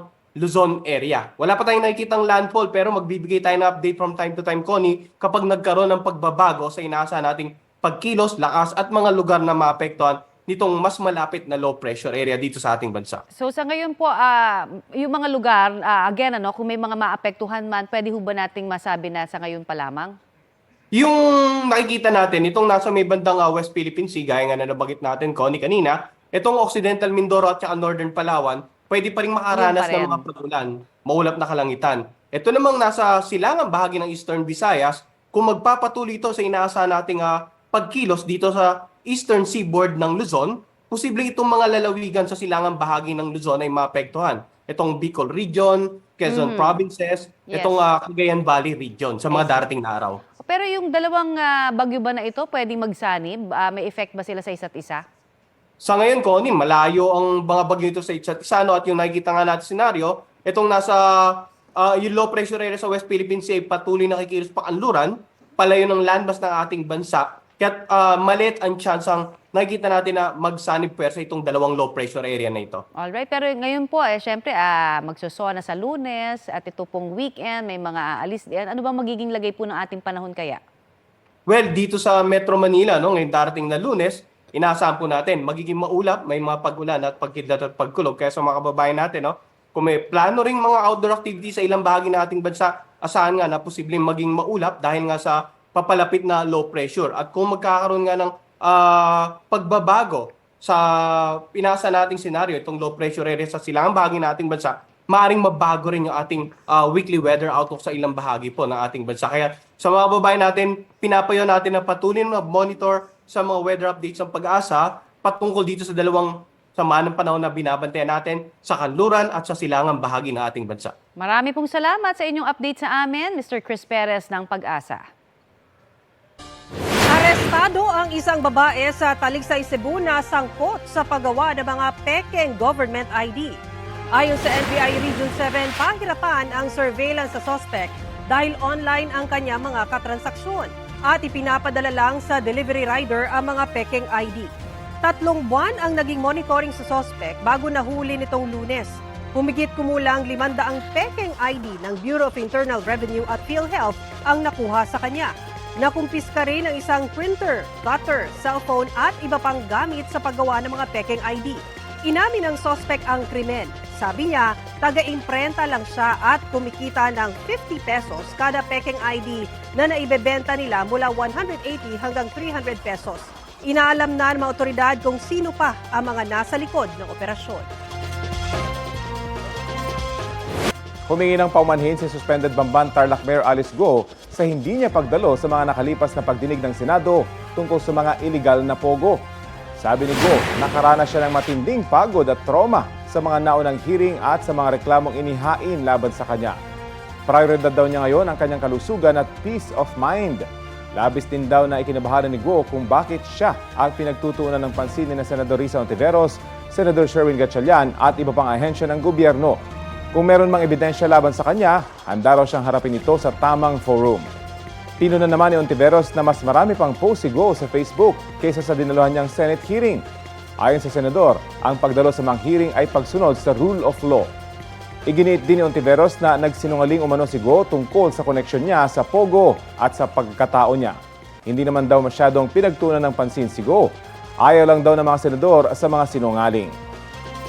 Luzon area. Wala pa tayong nakikitang landfall pero magbibigay tayo ng update from time to time, Connie, kapag nagkaroon ng pagbabago sa inaasahan nating pagkilos, lakas at mga lugar na maapektuhan nitong mas malapit na low pressure area dito sa ating bansa. So sa ngayon po, ah, yung mga lugar, ah, again, ano, kung may mga maapektuhan man, pwede ho ba nating masabi na sa ngayon pa lamang? Yung nakikita natin, itong nasa may bandang uh, West Philippine Sea, gaya nga na nabanggit natin, Connie, kanina, itong Occidental Mindoro at saka Northern Palawan, pwede pa rin makaranas pa rin. ng mga pagulan, maulap na kalangitan. Ito namang nasa silangang bahagi ng Eastern Visayas, kung magpapatuloy ito sa inaasahan nating uh, pagkilos dito sa Eastern Seaboard ng Luzon, posibleng itong mga lalawigan sa silangang bahagi ng Luzon ay maapektuhan. Itong Bicol Region, Quezon Mm. Provinces, Yes. itong uh, Cagayan Valley Region sa mga darating na araw. Pero yung dalawang ah, bagyo ba na ito, pwedeng magsanib? Ah, may effect ba sila sa isa't isa? Sa ngayon, Connie, malayo ang mga bagyo ito sa isa't isa. No? At yung nakikita nga natin senaryo, itong nasa ah, yung low pressure area sa West Philippine Sea ay patuloy na kikilos pa kanluran, palayo ng landmass ng ating bansa. Kaya uh, maliit ang chance ang nakikita natin na magsanib pwersa itong dalawang low pressure area na ito. Alright, pero ngayon po, eh, syempre, ah, magsosona sa lunes at ito pong weekend, may mga aalis din. Ano ba magiging lagay po ng ating panahon kaya? Well, dito sa Metro Manila, no, ngayong darating na lunes, inaasahan po natin, magiging maulap, may mga pag-ulan at pagkidlat at pagkulog. Kaya sa mga kababayan natin, no, kung may plano ring mga outdoor activities sa ilang bahagi ng ating bansa, asahan nga na posibleng maging maulap dahil nga sa papalapit na low pressure. At kung magkakaroon nga ng ah, pagbabago sa pinasa nating senaryo, itong low pressure area sa silangang bahagi ng ating bansa, maaring mabago rin yung ating ah, weekly weather outlook sa ilang bahagi po ng ating bansa. Kaya sa mga babae natin, pinapayo natin na patuloy na monitor sa mga weather updates ng pag-asa patungkol dito sa dalawang sama ng panahon na binabantayan natin sa kanluran at sa silangang bahagi ng ating bansa. Marami pong salamat sa inyong update sa amin, Mr. Chris Perez ng Pag-asa. Ang isang babae sa Taligsay, Cebu na sangkot sa paggawa ng mga pekeng government ID. Ayon sa NBI Region 7, pahirapan ang surveillance sa suspect dahil online ang kanya mga katransaksyon at ipinapadala lang sa delivery rider ang mga pekeng ID. Tatlong buwan ang naging monitoring sa suspect bago nahuli nitong lunes. Humigit kumulang 500 pekeng ID ng Bureau of Internal Revenue at PhilHealth ang nakuha sa kanya. Nakumpiska rin ang isang printer, cutter, cellphone at iba pang gamit sa paggawa ng mga pekeng ID. Inamin ng suspect ang krimen. Sabi niya, taga-imprenta lang siya at kumikita ng 50 pesos kada pekeng ID na naibebenta nila mula 180 hanggang 300 pesos. Inaalam na ng mga otoridad kung sino pa ang mga nasa likod ng operasyon. Humingi ng paumanhin si suspended Bamban Tarlac Mayor Alice Go sa hindi niya pagdalo sa mga nakalipas na pagdinig ng Senado tungkol sa mga illegal na pogo. Sabi ni Go, nakaranas siya ng matinding pagod at trauma sa mga naunang hearing at sa mga reklamong inihain laban sa kanya. Prioridad daw niya ngayon ang kanyang kalusugan at peace of mind. Labis din daw na ikinabahan ni Go kung bakit siya ang pinagtutuunan ng pansin ni na Senador Risa Ontiveros, Senador Sherwin Gatchalian at iba pang ahensya ng gobyerno. Kung meron mang ebidensya laban sa kanya, handa raw siyang harapin ito sa tamang forum. Tino na naman ni Ontiveros na mas marami pang post si Go sa Facebook kaysa sa dinaluhan niyang Senate hearing. Ayon sa Senador, ang pagdalo sa mga hearing ay pagsunod sa rule of law. Iginiit din ni Ontiveros na nagsinungaling umano si Go tungkol sa koneksyon niya sa Pogo at sa pagkatao niya. Hindi naman daw masyadong pinagtunan ng pansin si Go. Ayaw lang daw ng mga senador sa mga sinungaling.